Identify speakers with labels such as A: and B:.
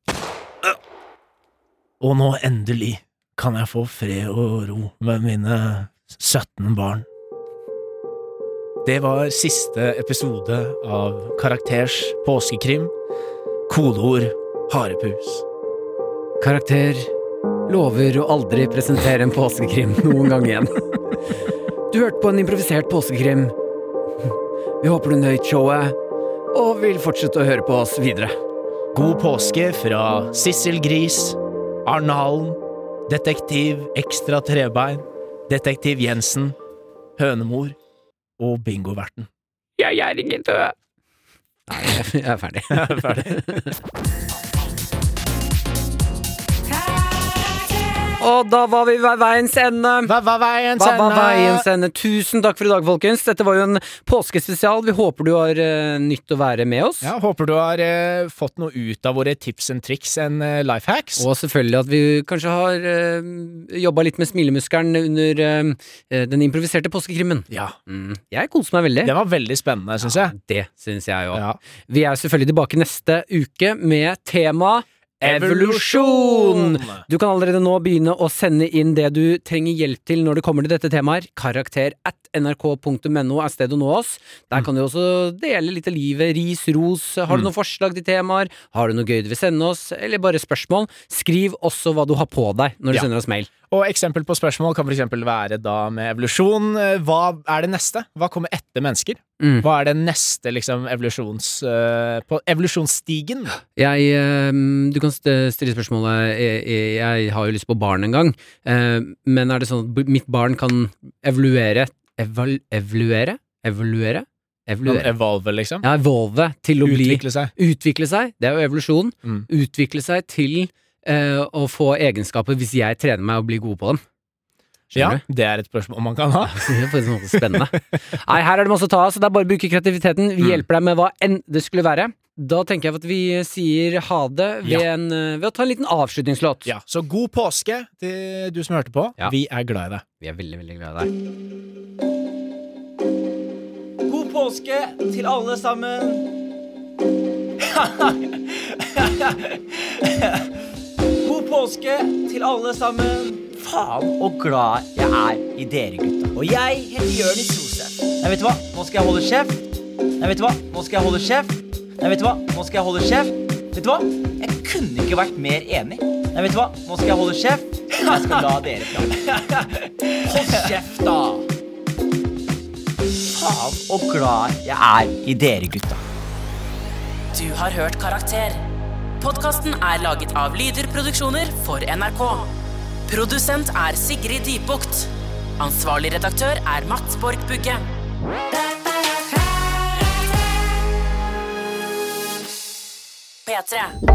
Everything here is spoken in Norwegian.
A: Og nå endelig kan jeg få fred og ro med mine 17 barn. Det var siste episode av Karakters påskekrim. Kodeord harepus.
B: Karakter lover å aldri presentere en påskekrim noen gang igjen. Du hørte på en improvisert påskekrim. Vi håper du nøt showet, og vil fortsette å høre på oss videre.
A: God påske fra Sissel Gris, Arne Hallen, Detektiv Ekstra Trebein, Detektiv Jensen, Hønemor og Bingoverten.
B: Jeg er ingen død. Nei, jeg er ferdig. Og da var vi ved veiens ende.
A: Hva var veiens
B: Hva var
A: eh,
B: veiens ende? Tusen takk for i dag, folkens. Dette var jo en påskespesial. Vi håper du har eh, nytt å være med oss.
A: Ja, håper du har eh, fått noe ut av våre tips and triks and eh, life hacks.
B: Og selvfølgelig at vi kanskje har øh, jobba litt med smilemuskelen under eh, eh, den improviserte påskekrimmen.
A: ja,
B: Mm. Jeg koser meg veldig.
A: det var veldig spennende, syns jeg.
B: Det syns jeg òg.
A: Ja.
B: Vi er selvfølgelig tilbake neste uke med tema
A: Evolusjon!
B: Du kan allerede nå begynne å sende inn det du trenger hjelp til når det kommer til dette temaet. Karakter at nrk.no er stedet å nå oss.
A: Mm.
B: Der kan du også dele litt av livet. Ris, ros. Har du noen forslag til temaer? Har du noe gøy du vil sende oss? Eller bare spørsmål? Skriv også hva du har på deg når du
A: Ja.
B: sender oss mail.
A: Og eksempel på spørsmål kan for eksempel være da med evolusjon. eh, Hva er det neste? Hva kommer etter mennesker?
B: Mm.
A: Hva er det neste liksom evolusjons... eh, på evolusjonsstigen?
B: Jeg, ehm, du kan st- stille spørsmålet jeg, jeg- jeg har jo lyst på barn en gang, ehm, men er det sånn at b- mitt barn kan evaluere Eval, Evaluere? Evaluere?
A: Kan
B: Evaluere.
A: evolve, liksom?
B: Ja, evolve til å bli
A: Utvikle seg?
B: Utvikle seg, det er jo evolusjon.
A: Mm.
B: Utvikle seg til eh, å få egenskaper hvis jeg trener meg og blir god på dem.
A: Ja,
B: Skjønner du?
A: det er et spørsmål man kan ha.
B: Det er faktisk noe spennende. Nei, her er det masse å ta av, så det er bare å bruke kreativiteten.
A: Mm.
B: Vi hjelper deg med hva enn det skulle være. Da tenker jeg at vi sier ha det ved,
A: Ja.
B: en, eh, ved å ta en liten avslutningslåt.
A: Ja, så god påske til du som hørte på.
B: Ja.
A: Vi er glad i deg.
B: Vi er veldig, veldig glad i deg.
C: God påske til alle sammen. God påske til alle sammen. Faen og glad jeg er i dere, gutta. Og jeg heter Jørnis Josef. Nei, vet du hva? Nå skal jeg holde kjeft. Nei, vet du hva? Nå skal jeg holde kjeft. Nei, vet du hva? Nå skal jeg holde kjeft. Vet du hva? Jeg kunne ikke vært mer enig. Nei, vet du hva? Nå skal jeg holde kjeft. Jeg skal la dere prate. Hold kjeft, da! Faen og glad jeg er i dere, gutta.
D: Du har hørt Karakter. Podkasten er laget av Lyder Produksjoner for NRK. Produsent er Sigrid Dybukt. Ansvarlig redaktør er Mats Borg Bugge. P3.